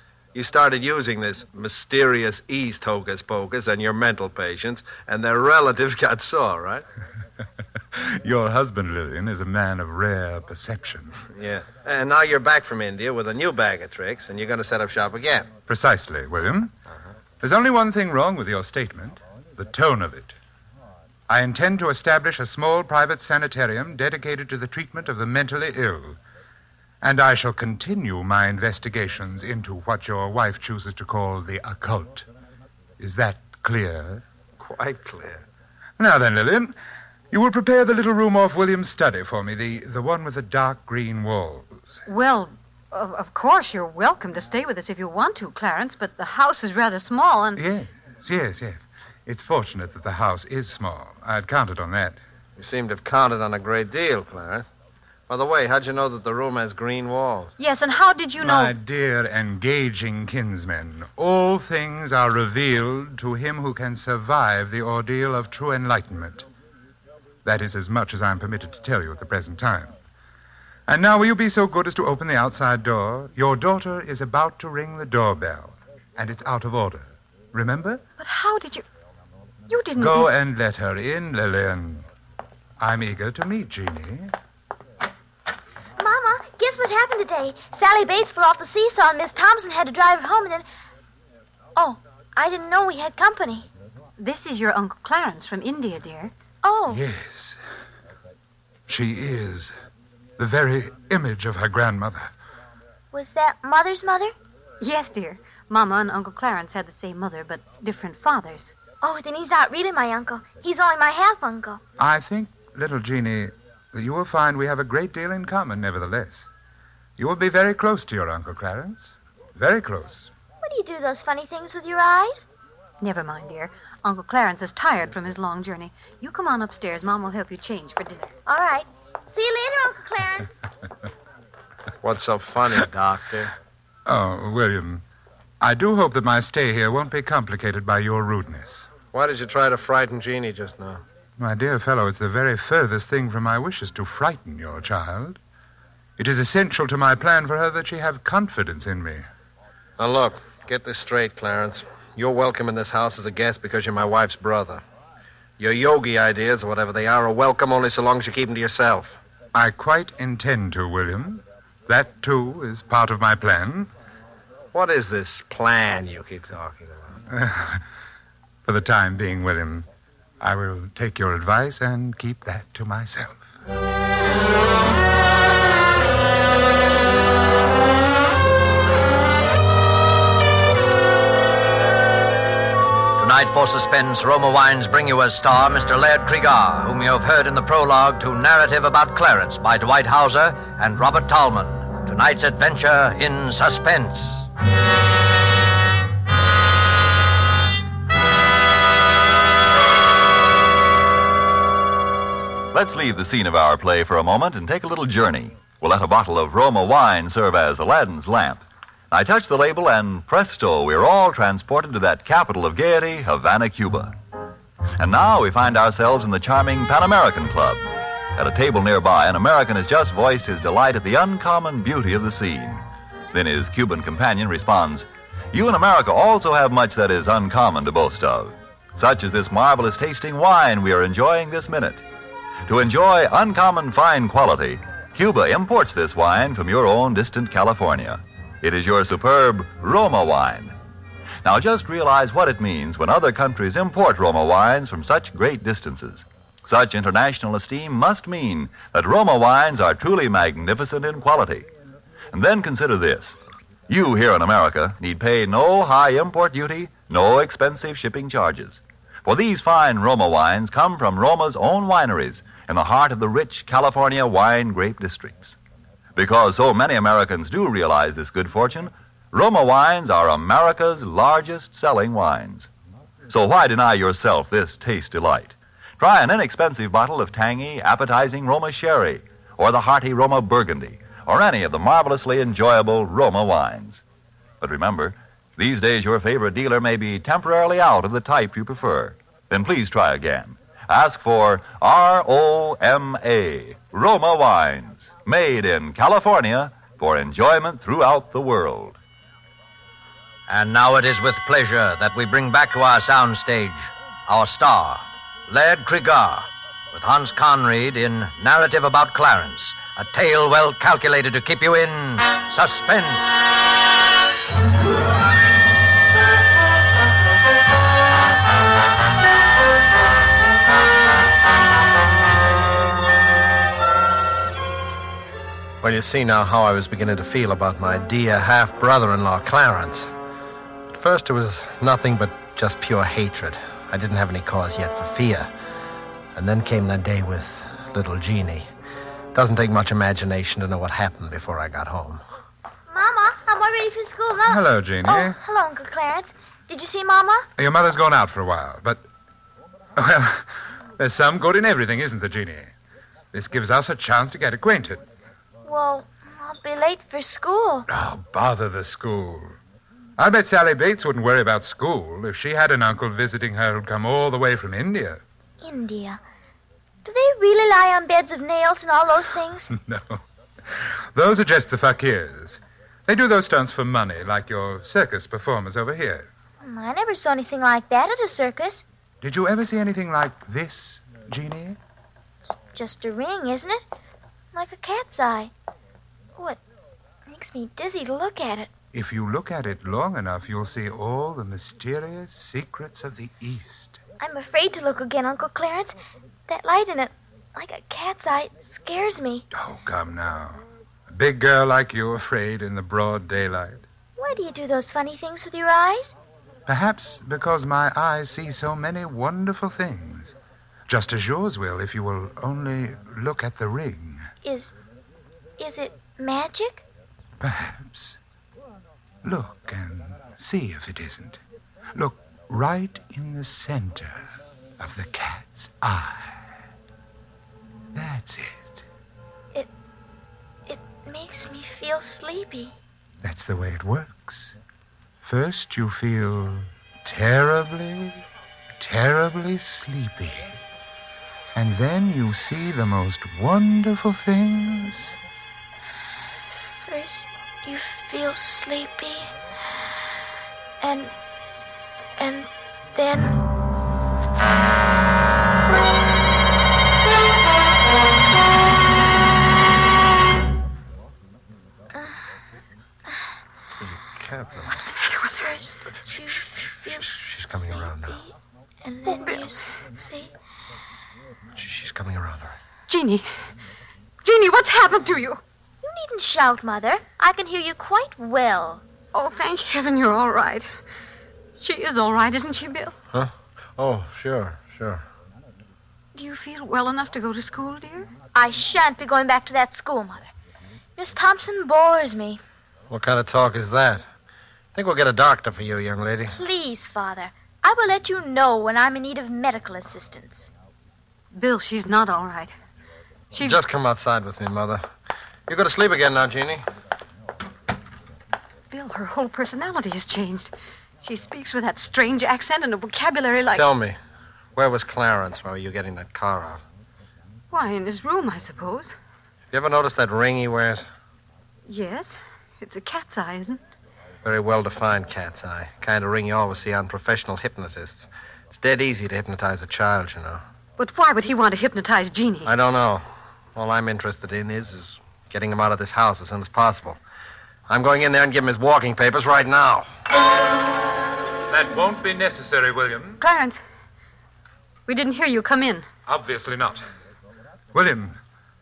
You started using this mysterious East hocus pocus on your mental patients, and their relatives got sore, right? Your husband, Lillian, is a man of rare perception. Yeah. And now you're back from India with a new bag of tricks, and you're going to set up shop again. Precisely, William. Uh-huh. There's only one thing wrong with your statement the tone of it. I intend to establish a small private sanitarium dedicated to the treatment of the mentally ill. And I shall continue my investigations into what your wife chooses to call the occult. Is that clear? Quite clear. Now then, Lillian, you will prepare the little room off William's study for me, the, the one with the dark green walls. Well, of, of course, you're welcome to stay with us if you want to, Clarence, but the house is rather small and. Yes, yes, yes. It's fortunate that the house is small. I'd counted on that. You seem to have counted on a great deal, Clarence. By the way, how'd you know that the room has green walls? Yes, and how did you know. My dear engaging kinsmen, all things are revealed to him who can survive the ordeal of true enlightenment. That is as much as I'm permitted to tell you at the present time. And now, will you be so good as to open the outside door? Your daughter is about to ring the doorbell, and it's out of order. Remember? But how did you. You didn't. Go and let her in, Lillian. I'm eager to meet Jeannie. Mama, guess what happened today? Sally Bates fell off the seesaw and Miss Thompson had to drive her home and then. Oh, I didn't know we had company. This is your Uncle Clarence from India, dear. Oh, Yes. She is the very image of her grandmother. was that Mother's mother? Yes, dear. Mama and Uncle Clarence had the same mother, but different fathers. Oh, then he's not really my uncle. He's only my half uncle. I think, little Jeannie, that you will find we have a great deal in common, nevertheless. You will be very close to your Uncle Clarence. Very close. What do you do those funny things with your eyes? Never mind, dear. Uncle Clarence is tired from his long journey. You come on upstairs. Mom will help you change for dinner. All right. See you later, Uncle Clarence. What's so funny, Doctor? Oh, William, I do hope that my stay here won't be complicated by your rudeness. Why did you try to frighten Jeannie just now? My dear fellow, it's the very furthest thing from my wishes to frighten your child. It is essential to my plan for her that she have confidence in me. Now, look, get this straight, Clarence. You're welcome in this house as a guest because you're my wife's brother. Your yogi ideas, or whatever they are, are welcome only so long as you keep them to yourself. I quite intend to, William. That, too, is part of my plan. What is this plan you keep talking about? For the time being, William, I will take your advice and keep that to myself. Tonight for Suspense, Roma Wines bring you as star Mr. Laird Cregar, whom you have heard in the prologue to Narrative About Clarence by Dwight Hauser and Robert Tallman. Tonight's adventure in suspense. Let's leave the scene of our play for a moment and take a little journey. We'll let a bottle of Roma wine serve as Aladdin's lamp. I touch the label, and presto, we're all transported to that capital of gaiety, Havana, Cuba. And now we find ourselves in the charming Pan American Club. At a table nearby, an American has just voiced his delight at the uncommon beauty of the scene. Then his Cuban companion responds, You in America also have much that is uncommon to boast of, such as this marvelous tasting wine we are enjoying this minute. To enjoy uncommon fine quality, Cuba imports this wine from your own distant California. It is your superb Roma wine. Now just realize what it means when other countries import Roma wines from such great distances. Such international esteem must mean that Roma wines are truly magnificent in quality. And then consider this. You here in America need pay no high import duty, no expensive shipping charges. For these fine Roma wines come from Roma's own wineries in the heart of the rich California wine grape districts. Because so many Americans do realize this good fortune, Roma wines are America's largest selling wines. So why deny yourself this taste delight? Try an inexpensive bottle of tangy, appetizing Roma sherry, or the hearty Roma burgundy, or any of the marvelously enjoyable Roma wines. But remember, these days your favorite dealer may be temporarily out of the type you prefer. Then please try again. Ask for R O M A, Roma Wines, made in California for enjoyment throughout the world. And now it is with pleasure that we bring back to our soundstage our star, Laird Cregar, with Hans Conried in Narrative About Clarence, a tale well calculated to keep you in suspense. Well, you see now how I was beginning to feel about my dear half brother in law, Clarence. At first, it was nothing but just pure hatred. I didn't have any cause yet for fear. And then came that day with little Jeannie. Doesn't take much imagination to know what happened before I got home. Mama, I'm all ready for school now. Hello, Jeannie. Oh, hello, Uncle Clarence. Did you see Mama? Your mother's gone out for a while, but. Well, there's some good in everything, isn't there, Jeannie? This gives us a chance to get acquainted. Well, I'll be late for school. Oh, bother the school. I bet Sally Bates wouldn't worry about school if she had an uncle visiting her who'd come all the way from India. India. Do they really lie on beds of nails and all those things? no. Those are just the fakirs. They do those stunts for money, like your circus performers over here. Hmm, I never saw anything like that at a circus. Did you ever see anything like this, Jeannie? Just a ring, isn't it? Like a cat's eye. Oh, it makes me dizzy to look at it. If you look at it long enough, you'll see all the mysterious secrets of the East. I'm afraid to look again, Uncle Clarence. That light in it, like a cat's eye, scares me. Oh, come now. A big girl like you afraid in the broad daylight. Why do you do those funny things with your eyes? Perhaps because my eyes see so many wonderful things. Just as yours will if you will only look at the ring. Is. is it magic? Perhaps. Look and see if it isn't. Look right in the center of the cat's eye. That's it. It. it makes me feel sleepy. That's the way it works. First, you feel terribly, terribly sleepy. And then you see the most wonderful things. First, you feel sleepy. And. and then. What's the matter with her? First, you feel She's coming around now. sleepy, And then you see. She's coming around, all right. Jeannie. Jeannie, what's happened to you? You needn't shout, Mother. I can hear you quite well. Oh, thank heaven you're all right. She is all right, isn't she, Bill? Huh? Oh, sure, sure. Do you feel well enough to go to school, dear? I shan't be going back to that school, Mother. Miss Thompson bores me. What kind of talk is that? I think we'll get a doctor for you, young lady. Please, Father. I will let you know when I'm in need of medical assistance. Bill, she's not all right. She's. Just come outside with me, Mother. You go to sleep again now, Jeannie. Bill, her whole personality has changed. She speaks with that strange accent and a vocabulary like. Tell me, where was Clarence while you were getting that car out? Why, in his room, I suppose. You ever notice that ring he wears? Yes. It's a cat's eye, isn't it? Very well defined cat's eye. Kind of ring you always see on professional hypnotists. It's dead easy to hypnotize a child, you know. But why would he want to hypnotize Jeannie? I don't know. All I'm interested in is, is getting him out of this house as soon as possible. I'm going in there and give him his walking papers right now. That won't be necessary, William. Clarence, we didn't hear you come in. Obviously not. William,